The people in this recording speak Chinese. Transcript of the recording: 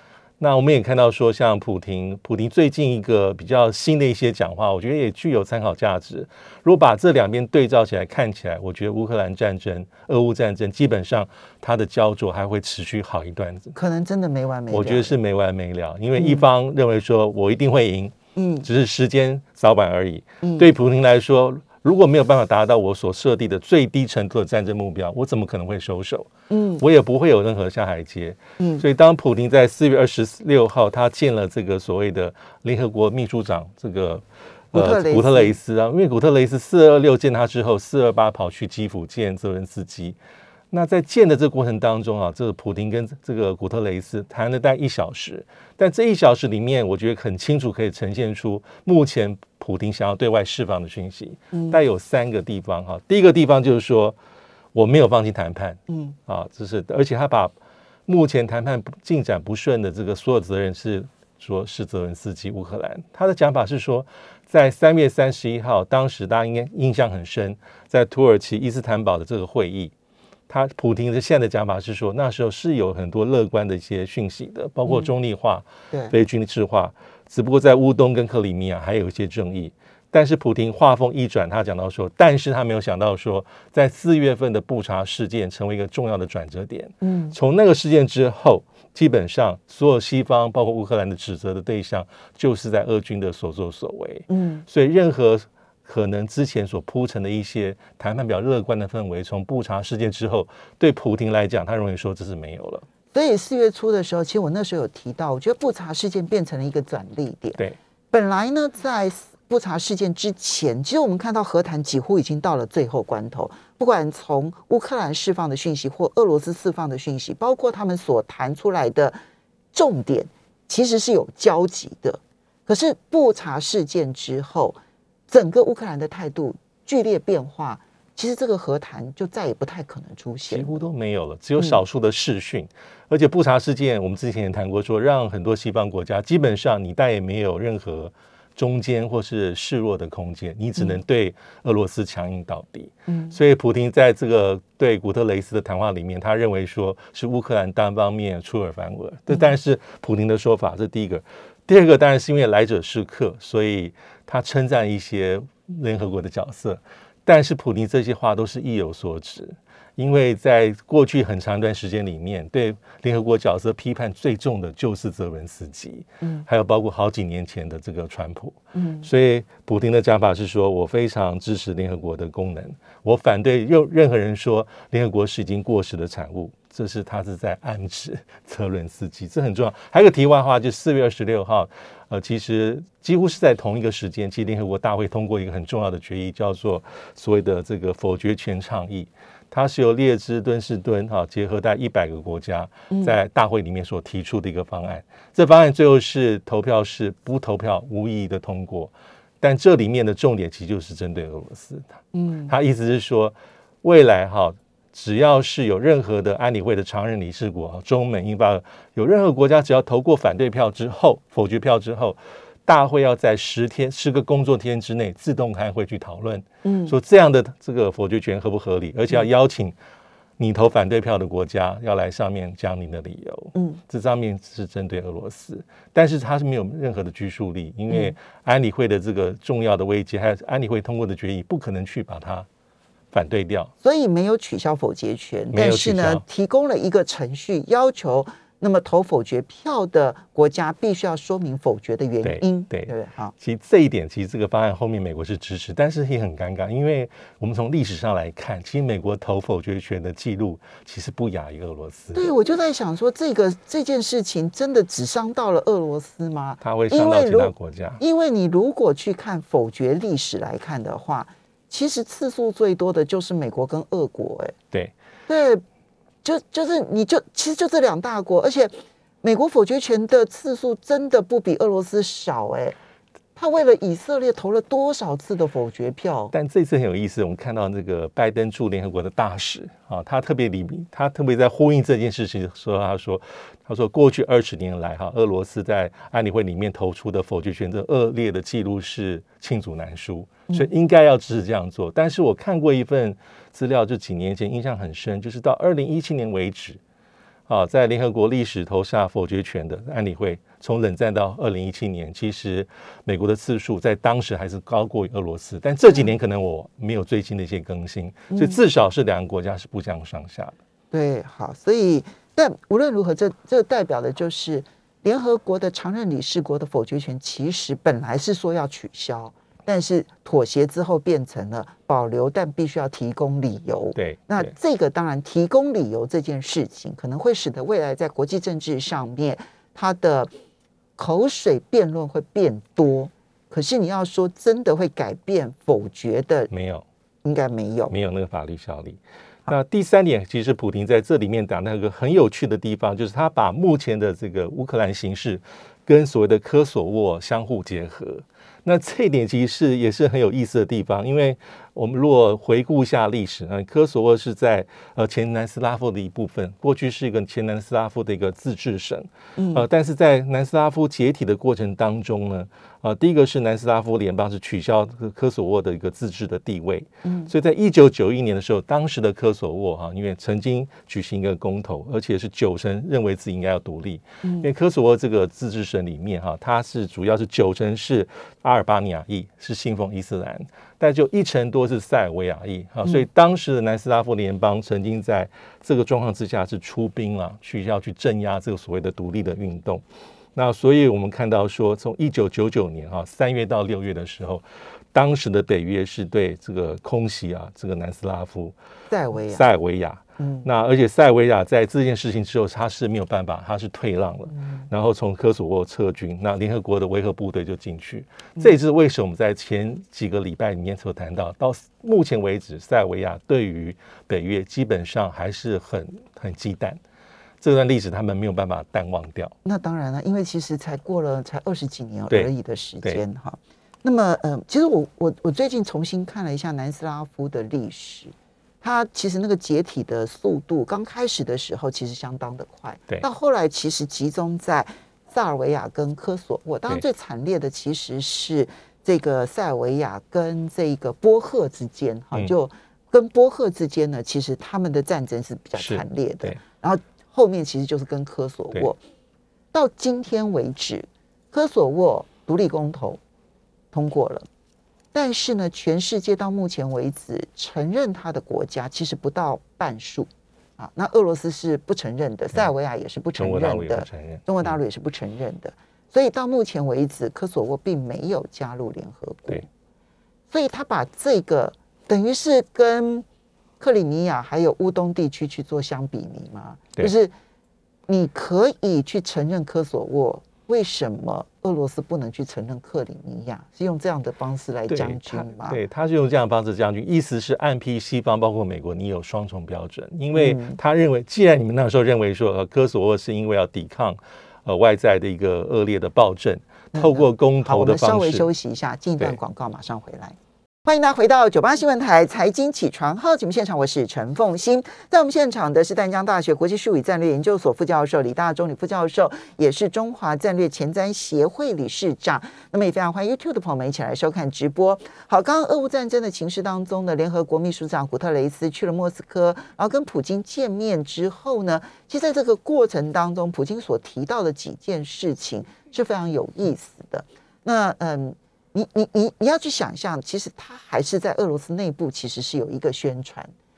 那我们也看到说，像普廷，普廷最近一个比较新的一些讲话，我觉得也具有参考价值。如果把这两边对照起来看起来，我觉得乌克兰战争、俄乌战争基本上它的焦灼还会持续好一段子，可能真的没完没了。我觉得是没完没了，因为一方认为说我一定会赢，嗯，只是时间早晚而已。嗯，对普京来说。如果没有办法达到我所设定的最低程度的战争目标，我怎么可能会收手？嗯，我也不会有任何下台阶。嗯，所以当普京在四月二十六号他见了这个所谓的联合国秘书长这个呃古特雷斯啊，因为古特雷斯四二六见他之后，四二八跑去基辅见泽伦斯基。那在建的这个过程当中啊，这个普亭跟这个古特雷斯谈了大概一小时，但这一小时里面，我觉得很清楚可以呈现出目前普亭想要对外释放的讯息，嗯带有三个地方哈。第一个地方就是说，我没有放弃谈判，嗯啊，这是而且他把目前谈判进展不顺的这个所有责任是说是泽伦斯基乌克兰。他的讲法是说，在三月三十一号，当时大家应该印象很深，在土耳其伊斯坦堡的这个会议。他普亭的现在的讲法是说，那时候是有很多乐观的一些讯息的，包括中立化、嗯、非军事化。只不过在乌东跟克里米亚还有一些争议。但是普亭话锋一转，他讲到说，但是他没有想到说，在四月份的布查事件成为一个重要的转折点。嗯，从那个事件之后，基本上所有西方，包括乌克兰的指责的对象，就是在俄军的所作所为。嗯，所以任何。可能之前所铺陈的一些谈判比较乐观的氛围，从布查事件之后，对普廷来讲，他容易说这是没有了。所以四月初的时候，其实我那时候有提到，我觉得布查事件变成了一个转捩点。对，本来呢，在布查事件之前，其实我们看到和谈几乎已经到了最后关头，不管从乌克兰释放的讯息或俄罗斯释放的讯息，包括他们所谈出来的重点，其实是有交集的。可是布查事件之后，整个乌克兰的态度剧烈变化，其实这个和谈就再也不太可能出现，几乎都没有了，只有少数的视讯。嗯、而且布查事件，我们之前也谈过说，说让很多西方国家基本上你再也没有任何中间或是示弱的空间，你只能对俄罗斯强硬到底。嗯，所以普京在这个对古特雷斯的谈话里面，他认为说是乌克兰单方面出尔反尔。这当然是普京的说法，这是第一个。第二个当然是因为来者是客，所以。他称赞一些联合国的角色，但是普亭这些话都是意有所指，因为在过去很长一段时间里面，对联合国角色批判最重的就是泽文斯基，嗯，还有包括好几年前的这个川普，嗯，所以普亭的讲法是说，我非常支持联合国的功能，我反对任任何人说联合国是已经过时的产物，这是他是在暗指泽伦斯基，这很重要。还有个题外话，就四月二十六号，呃，其实几乎是在同一个时间，其实联合国大会通过一个很重要的决议，叫做所谓的这个否决权倡议。它是由列支敦士敦哈结合在一百个国家在大会里面所提出的一个方案。嗯、这方案最后是投票是不投票无异议的通过，但这里面的重点其实就是针对俄罗斯的。嗯，他意思是说，未来哈只要是有任何的安理会的常任理事国，中美英法有任何国家只要投过反对票之后，否决票之后。大会要在十天十个工作天之内自动开会去讨论，嗯，说这样的这个否决权合不合理，而且要邀请你投反对票的国家要来上面讲你的理由，嗯，这上面是针对俄罗斯，但是它是没有任何的拘束力，因为安理会的这个重要的危机，还有安理会通过的决议，不可能去把它反对掉，所以没有取消否决权，但是呢，提供了一个程序要求。那么投否决票的国家必须要说明否决的原因，对对，好。其实这一点，其实这个方案后面美国是支持，但是也很尴尬，因为我们从历史上来看，其实美国投否决权的记录其实不亚于俄罗斯。对，我就在想说，这个这件事情真的只伤到了俄罗斯吗？它会伤到其他国家。因为你如果去看否决历史来看的话，其实次数最多的就是美国跟俄国，哎，对对。就就是你就其实就这两大国，而且美国否决权的次数真的不比俄罗斯少哎、欸，他为了以色列投了多少次的否决票？但这次很有意思，我们看到那个拜登驻联合国的大使啊，他特别里他特别在呼应这件事情，说他说他说过去二十年来哈，俄罗斯在安理会里面投出的否决权的恶劣的记录是罄竹难书，所以应该要支持这样做。但是我看过一份。资料就几年前印象很深，就是到二零一七年为止，啊，在联合国历史投下否决权的安理会，从冷战到二零一七年，其实美国的次数在当时还是高过于俄罗斯，但这几年可能我没有最新的一些更新，所以至少是两个国家是不相上下的。对，好，所以但无论如何，这这代表的就是联合国的常任理事国的否决权，其实本来是说要取消。但是妥协之后变成了保留，但必须要提供理由。对，那这个当然提供理由这件事情，可能会使得未来在国际政治上面，他的口水辩论会变多。可是你要说真的会改变否决的，没有，应该没有，没有那个法律效力。那第三点，其实普京在这里面讲那个很有趣的地方，就是他把目前的这个乌克兰形势跟所谓的科索沃相互结合。那这一点其实是也是很有意思的地方，因为我们如果回顾一下历史，啊，科索沃是在呃前南斯拉夫的一部分，过去是一个前南斯拉夫的一个自治省，呃，但是在南斯拉夫解体的过程当中呢。啊，第一个是南斯拉夫联邦是取消科索沃的一个自治的地位，嗯，所以在一九九一年的时候，当时的科索沃哈，因为曾经举行一个公投，而且是九成认为自己应该要独立，嗯，因为科索沃这个自治省里面哈，它是主要是九成是阿尔巴尼亚裔，是信奉伊斯兰，但就一成多是塞尔维亚裔，啊，所以当时的南斯拉夫联邦曾经在这个状况之下是出兵了，去要去镇压这个所谓的独立的运动。那所以，我们看到说，从一九九九年啊三月到六月的时候，当时的北约是对这个空袭啊，这个南斯拉夫、塞尔维亚、塞维亚，嗯，那而且塞尔维亚在这件事情之后，他是没有办法，他是退让了，嗯、然后从科索沃撤军，那联合国的维和部队就进去。嗯、这也是为什么我们在前几个礼拜里面所谈到，到目前为止，塞尔维亚对于北约基本上还是很很忌惮。这段历史他们没有办法淡忘掉。那当然了，因为其实才过了才二十几年而已的时间哈。那么，嗯、呃，其实我我我最近重新看了一下南斯拉夫的历史，它其实那个解体的速度刚开始的时候其实相当的快，对。到后来其实集中在塞尔维亚跟科索沃，当然最惨烈的其实是这个塞尔维亚跟这个波赫之间哈，嗯、就跟波赫之间呢，其实他们的战争是比较惨烈的，然后。后面其实就是跟科索沃，到今天为止，科索沃独立公投通过了，但是呢，全世界到目前为止承认他的国家其实不到半数啊。那俄罗斯是不承认的，塞尔维亚也是不承认的，中国大陆也是不承认的。所以到目前为止，科索沃并没有加入联合国。所以他把这个等于是跟克里米亚还有乌东地区去做相比拟嘛？就是你可以去承认科索沃。为什么俄罗斯不能去承认克里米亚？是用这样的方式来将军吗？对，他是用这样的方式将军，意思是暗批西方，包括美国，你有双重标准。因为他认为，既然你们那时候认为说，呃，科索沃是因为要抵抗呃外在的一个恶劣的暴政，透过公投的方式。好，我们稍微休息一下，进一段广告，马上回来。欢迎大家回到九八新闻台财经起床号节目现场，我是陈凤欣。在我们现场的是淡江大学国际术语战略研究所副教授李大中李副教授，也是中华战略前瞻协会理事长。那么也非常欢迎 YouTube 的朋友们一起来收看直播。好，刚刚俄乌战争的情势当中呢，联合国秘书长古特雷斯去了莫斯科，然后跟普京见面之后呢，其实在这个过程当中，普京所提到的几件事情是非常有意思的。那嗯。你你你你要去想象，其实他还是在俄罗斯内部，其实是有一个宣传。